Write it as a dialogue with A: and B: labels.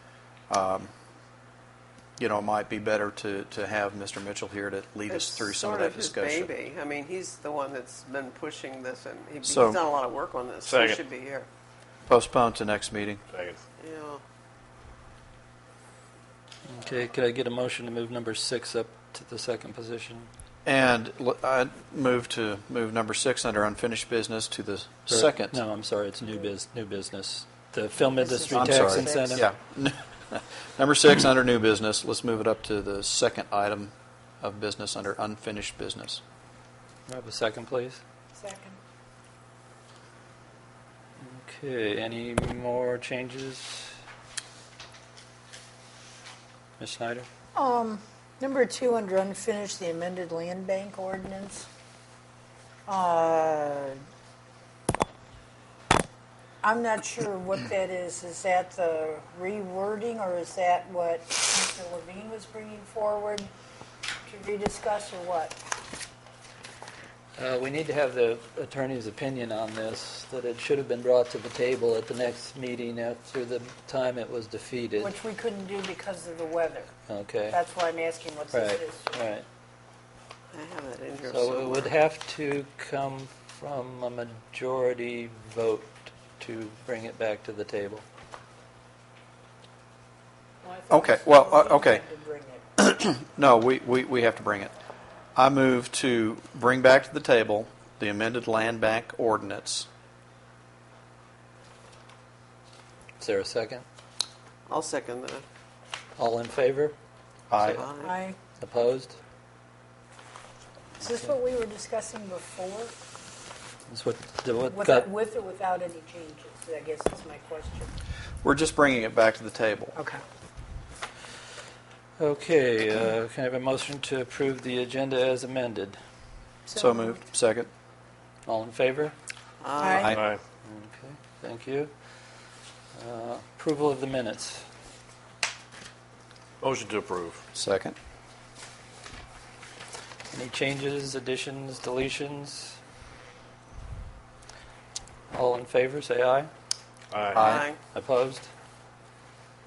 A: um, you know, it might be better to, to have Mr. Mitchell here to lead us through some of that
B: It's
A: discussion.
B: sort of his baby. I mean, he's the one that's been pushing this, and he- he's
A: So-
B: done a lot of work on this. He
C: Second.
B: should be here.
A: Postpone to next meeting.
C: Second.
B: Yeah.
D: Okay, could I get a motion to move number six up to the second position?
A: And l- I move to, move number six under unfinished business to the
D: Or-
A: second.
D: No, I'm sorry, it's new biz, new business. The film
B: This is
D: industry
A: I'm
D: tax
A: sorry.
D: incentive.
A: Yeah. Number six, under new business, let's move it up to the second item of business under unfinished business.
D: Do I Have a second, please.
E: Second.
D: Okay, any more changes? Ms. Snyder?
E: Um, number two, under unfinished, the amended land bank ordinance. Uh, I'm not sure what that is. Is that the rewording, or is that what Mr. Levine was bringing forward to rediscuss, or what?
D: Uh, We need to have the attorney's opinion on this, that it should have been brought to the table at the next meeting after the time it was defeated.
E: Which we couldn't do because of the weather.
D: Okay,
E: That's why I'm asking what
D: right,
E: this is.
D: right.
B: I have that in here
D: So it would
B: somewhere.
D: have to come from a majority vote to bring it back to the table.
E: I thought
A: Okay,
E: Mr.
A: well, uh,
E: Levine
A: okay.
E: had to bring it.
A: No, we, we, we have to bring it. I move to bring back to the table the amended land bank ordinance.
D: Is there a second?
B: I'll second that.
D: All in favor?
A: I,
B: Aye.
E: Aye.
D: Opposed?
E: Is this what we were discussing before?
D: That's what, the- what
E: With,
D: got,
E: with or without any changes, I guess is my question.
A: we're just bringing it back to the table.
E: Okay.
D: okay, uh, can I have a motion to approve the agenda as amended?
A: So moved. Second.
D: All in favor?
B: Aye.
A: Aye.
C: Aye.
D: Okay, thank you. Uh, Approval of the minutes.
C: Motion to approve.
A: Second.
D: Any changes, additions, deletions? All in favor, say aye.
C: Aye.
A: Aye.
D: Opposed?